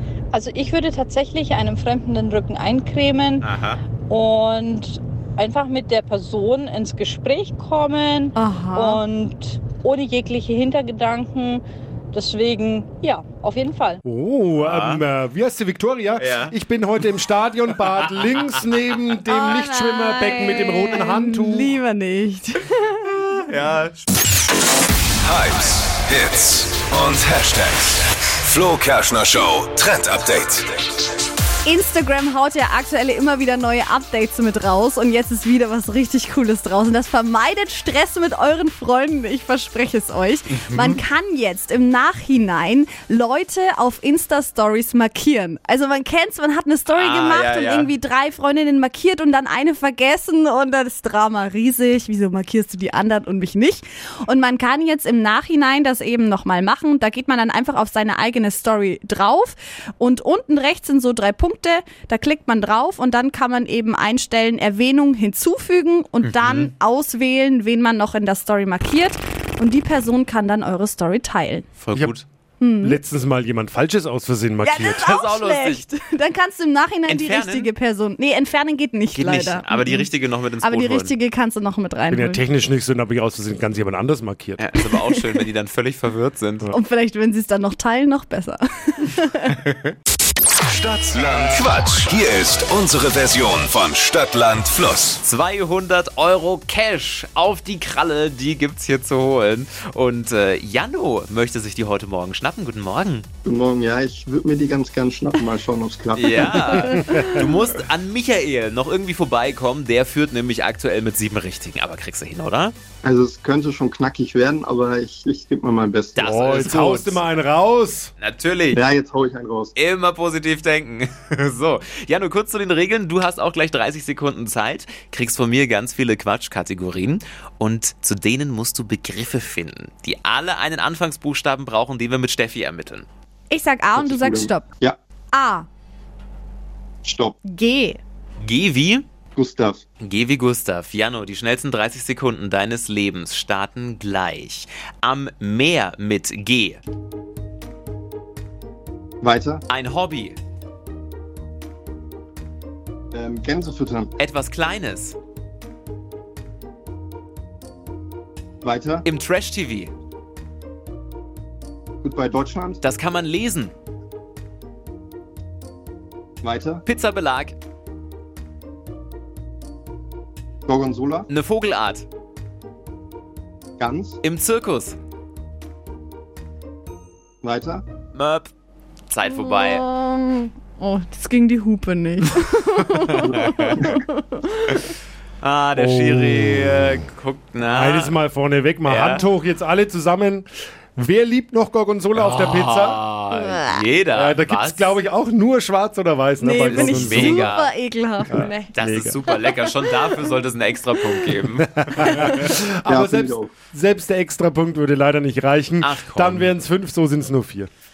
Also ich würde tatsächlich einem Fremden den Rücken eincremen Aha. und einfach mit der Person ins Gespräch kommen Aha. und ohne jegliche Hintergedanken. Deswegen, ja, auf jeden Fall. Oh, Ja. ähm, äh, wie heißt sie, Victoria? Ja. Ich bin heute im Stadionbad, links neben dem Oh Nichtschwimmerbecken mit dem roten nein, Handtuch. Lieber nicht. Ja, Hypes, Hits und Hashtags. Flo Kerschner Show Trend Update. Instagram haut ja aktuell immer wieder neue Updates mit raus und jetzt ist wieder was richtig Cooles draußen. Das vermeidet Stress mit euren Freunden, ich verspreche es euch. Mhm. Man kann jetzt im Nachhinein Leute auf Insta-Stories markieren. Also man kennt's, man hat eine Story Ah, gemacht ja, und ja. irgendwie drei Freundinnen markiert und dann eine vergessen und dann ist Drama riesig. Wieso markierst du die anderen und mich nicht? Und man kann jetzt im Nachhinein das eben nochmal machen. Da geht man dann einfach auf seine eigene Story drauf und unten rechts sind so drei Punkte. Da klickt man drauf und dann kann man eben einstellen, Erwähnung hinzufügen und Mhm. dann auswählen, wen man noch in der Story markiert. Und die Person kann dann eure Story teilen. Voll Ich hab- gut. Letztens mal jemand Falsches aus Versehen Hm. Ja, das markiert. ist auch, auch lustig. schlecht. Dann kannst du im Nachhinein Entfernen? die richtige Person. Nee, entfernen geht nicht Geht leider. nicht, aber die Mhm. richtige noch mit ins Aber Boot die holen. richtige kannst du noch mit Ich bin ja reinholen. technisch nicht so, dann habe ich aus Versehen ganz jemand anders markiert. Ja, ist aber auch schön, wenn die dann völlig verwirrt sind. Und vielleicht, wenn sie es dann noch teilen, noch besser. Stadtland Quatsch. Hier ist unsere Version von Stadtland Fluss. 200 Euro Cash auf die Kralle, die gibt's hier zu holen. Und äh, Jano möchte sich die heute Morgen schnappen. Guten Morgen. Guten Morgen, ja, ich würde mir die ganz gern schnappen, mal schauen, ob es klappt. Ja. Du musst an Michael noch irgendwie vorbeikommen. Der führt nämlich aktuell mit sieben Richtigen. Aber kriegst du hin, oder? Also es könnte schon knackig werden, aber ich, ich gebe mal mein Bestes. Das Oh, ist jetzt haust gut. du mal einen raus. Natürlich. Ja, jetzt hau ich einen raus. Immer positiv denken. So, Janu, kurz zu den Regeln. Du hast auch gleich 30 Sekunden Zeit, kriegst von mir ganz viele Quatschkategorien und zu denen musst du Begriffe finden, die alle einen Anfangsbuchstaben brauchen, den wir mit Steffi ermitteln. Ich sag A und du sagst Stopp. Ja, A, stopp. G, Geh wie? Gustav, Geh wie Gustav. Jano, die schnellsten 30 Sekunden deines Lebens starten gleich. Am Meer mit G. weiter. Ein Hobby. Ähm, Gänse füttern, Etwas Kleines. weiter. Im Trash-TV. Goodbye Deutschland, Das kann man lesen. weiter. Pizzabelag. Gorgonzola, Eine Vogelart. Gans, Im Zirkus. weiter. Möp. Zeit vorbei. Ähm, oh, das ging die Hupe nicht. Ah, der Oh. Schiri äh, guckt nach. Eines Mal vorne weg, mal Ah. Ja. Hand hoch, jetzt alle zusammen. Wer liebt noch Gorgonzola auf der Pizza? Ah, jeder. Äh, da gibt es, glaube ich, auch nur schwarz oder weiß. Ne, Nee, bei bin ich Gorgonzola. mega. super ekelhaft. ne? Nee. Das Mega. ist super lecker. Schon dafür sollte es einen Extrapunkt geben. Aber Ja, finde selbst, ich auch. selbst der Extrapunkt würde leider nicht reichen. Ach, komm. Dann wären es fünf, so sind es nur vier.